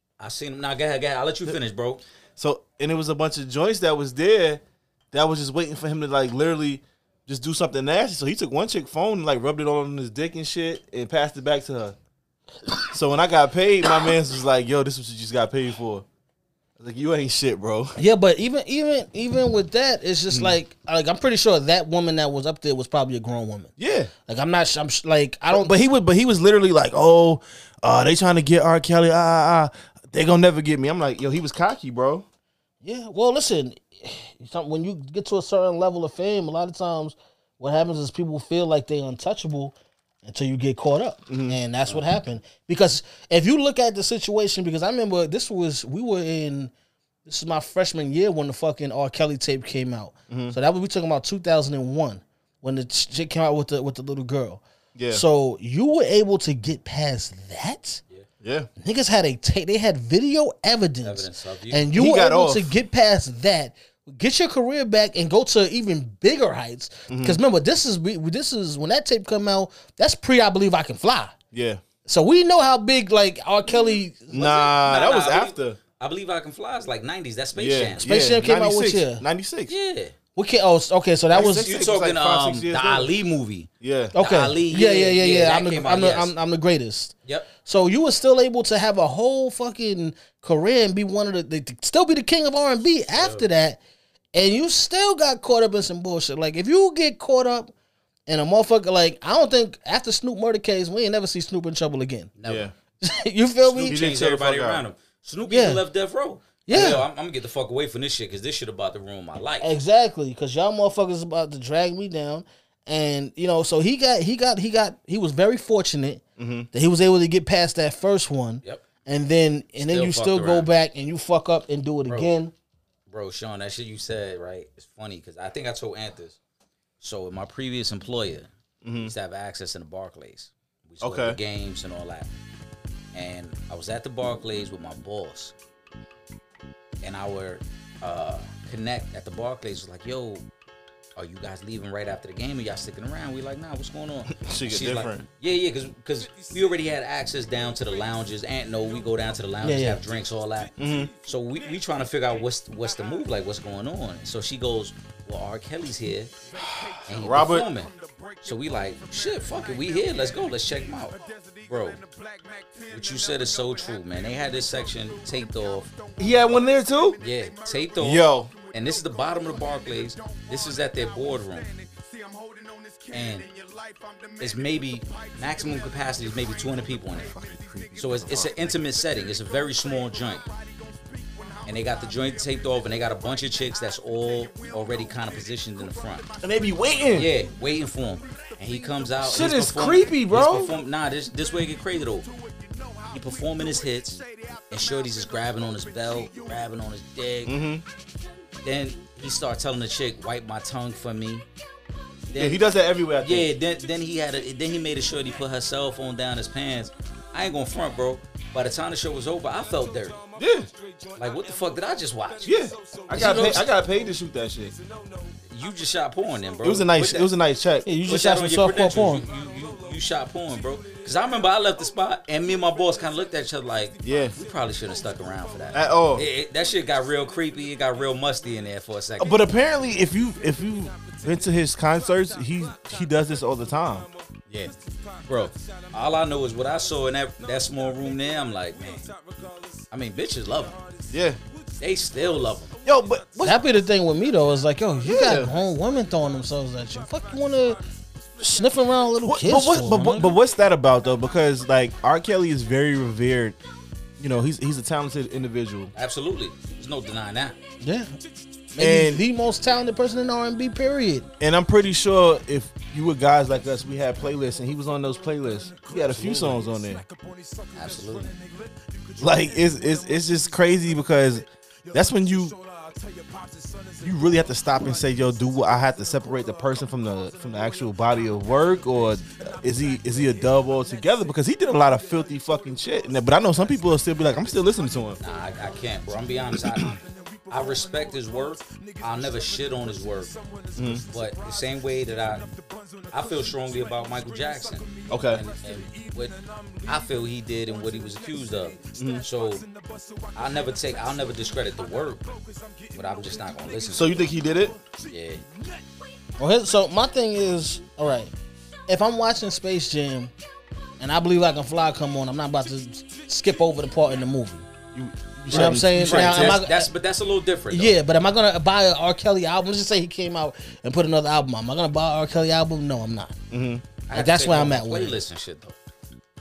I seen him. Now, go ahead, go ahead. I'll let you finish, bro. so, and it was a bunch of joints that was there that was just waiting for him to like literally just do something nasty. So he took one chick phone and like rubbed it on his dick and shit and passed it back to her. so when I got paid, my man's was like, "Yo, this is what you just got paid for." I was like, "You ain't shit, bro." Yeah, but even even even with that, it's just Hmm. like like I'm pretty sure that woman that was up there was probably a grown woman. Yeah. Like I'm not. su- I'm su- like I don't. But he was, but he was literally like, "Oh, uh, they trying to get R. Kelly. Ah, ah, ah, they gonna never get me." I'm like, "Yo, he was cocky, bro." Yeah. Well, listen. some- When you get to a certain level of fame, a lot of times what happens is people feel like they're untouchable until you get caught up, and that's what happened. Because if you look at the situation, because I remember this was we were in. This is my freshman year when the fucking R. Kelly tape came out. So that would be talking about 2001 when the ch- chick came out with the with the little girl. Yeah. So you were able to get past that. Yeah. Niggas had a tape. They had video evidence, Evidence of you. and you He were got able off. to get past that, get your career back, and go to even bigger heights. Mm-hmm. Because remember, this is we- this is when that tape come out. That's pre I believe I can fly. Yeah. So we know how big like R. Kelly. Nah, Nah, that nah, was I after. I believe I can fly. It's like '90s. That's Space Yeah. Jam. Space yeah. Jam came out which 96, year? 96. Yeah. We can't. Oh, okay. So that was Six You years, like talking five, um six the years later. Ali movie? Yeah. okay. Ali, yeah, yeah, yeah, yeah, yeah. that I'm, the, came I'm, out, the, yes. I'm, I'm the greatest. Yep. So you were still able to have a whole fucking career and be one of the, the still be the king of R and B after that, and you still got caught up in some bullshit. Like if you get caught up in a motherfucker, like I don't think after Snoop murder case, we ain't never see Snoop in trouble again. Never. Yeah. you feel Snoop me? did changed chill the everybody fuck out. around him. Snoop Yeah. even left Death Row. Yeah. Yo, I'm, I'm gonna get the fuck away from this shit because this shit about to ruin my life. Exactly, because y'all motherfuckers about to drag me down, and you know, so he got he got he got he was very fortunate that he was able to get past that first one. Mm-hmm. Yep. And then and then Still you fucked still go around. back and you fuck up and do it again. Bro, Sean, that shit you said, right? It's funny because I think I told Anthus. So, with my previous employer, we used to have access in the Barclays. We used to go to Mm-hmm. Okay. the games and all that. And I was at the Barclays with my boss. And our uh, connect at the Barclays was like, yo, are you guys leaving right after the game? Or y'all sticking around? We like, nah, what's going on? Shit get Like, different. yeah, yeah, because we already had access down to the lounges. Aunt no, we go down to the lounges, Yeah, Mm-hmm. yeah. have drinks, all that. So we, we trying to figure out what's what's the move, like what's going on. So she goes, well, R. Kelly's here, and he's Robert. performing. So we like, shit, fuck it, we here, let's go, let's check him out, bro. What you said is so true, man. They had this section taped off, He had one there too. yeah, taped off. Yo. and this is the bottom of the Barclays. This is at their boardroom. And it's maybe maximum capacity is maybe 200 people in it. So it's, it's an intimate setting. It's a very small joint. And they got the joint taped off, and they got a bunch of chicks that's all already kind of positioned in the front. And they be waiting. Yeah, waiting for him. And he comes out. and Shit he's is performing- creepy, he's bro. perform- nah, this this way it get crazy though. He performing his hits, and Shorty's just grabbing on his belt, grabbing on his dick. Mm-hmm. Then he start telling the chick, "Wipe my tongue for me." Then, Yeah, he does that everywhere. I think. Yeah, then then he had a then he made a Shorty put her cell phone down his pants. I ain't gonna front, bro. By the time the show was over, I felt dirty. Yeah. Like, what the fuck did I just watch? Yeah. I You got know paid, what I got paid to shoot that shit. You just shot porn, then, bro. It was a nice Put it was that- a nice check. Yeah, you Put just that shot some on your softcore porn. credentials. You, you, you, you shot porn, bro. Because I remember I left the spot and me and my boss kind of looked at each other like, Yeah. we probably should have stuck around for that. At all. It- it- that shit got real creepy. It got real musty in there for a second. But apparently if you if you been to his concerts, he he does this all the time. yeah, bro. All I know is what I saw in that, that small room there. I'm like, man. I mean, bitches love him. Yeah. They still love him. Yo, but what's That be the thing with me though is like, yo, you Yeah. got grown women throwing themselves at you. Fuck, you wanna sniff around little What- kids? but, what, for, but, what- man? but what's that about though? Because like R. Kelly is very revered. You know, he's he's a talented individual. Absolutely. There's no denying that. yeah, maybe And- the most talented person in R and B. Period. And I'm pretty sure if you were guys like us, we had playlists and he was on those playlists. He had a few songs on there. Absolutely. Like it's it's it's just crazy because that's when you you really have to stop and say, yo, do I have to separate the person from the from the actual body of work or is he is he a dub altogether? Because he did a lot of filthy fucking shit. And- But I know some people will still be like, I'm still listening to him. Nah, I, I can't, bro. I'm gonna be honest. I, I respect his work. I'll never shit on his work. Mm-hmm. But the same way that I I feel strongly about Michael Jackson Okay. and, and what I feel he did and what he was accused of. Mm-hmm. So I'll never take I'll never discredit the work, but I'm just not gonna listen. So So you think he did it? yeah, Well, here- so my thing is, all right. If I'm watching Space Jam, and I believe I can fly, come on, I'm not about to skip over the part in the movie. You, you know what I'm saying? Now, that's, am I- that's- but that's a little different. though. Yeah, but am I gonna buy a R. Kelly album? Let's just say he came out and put another album. out. Am I gonna buy a R. Kelly album? No, I'm not. I have to that's take where the I'm whole at with it. Playlist and shit though.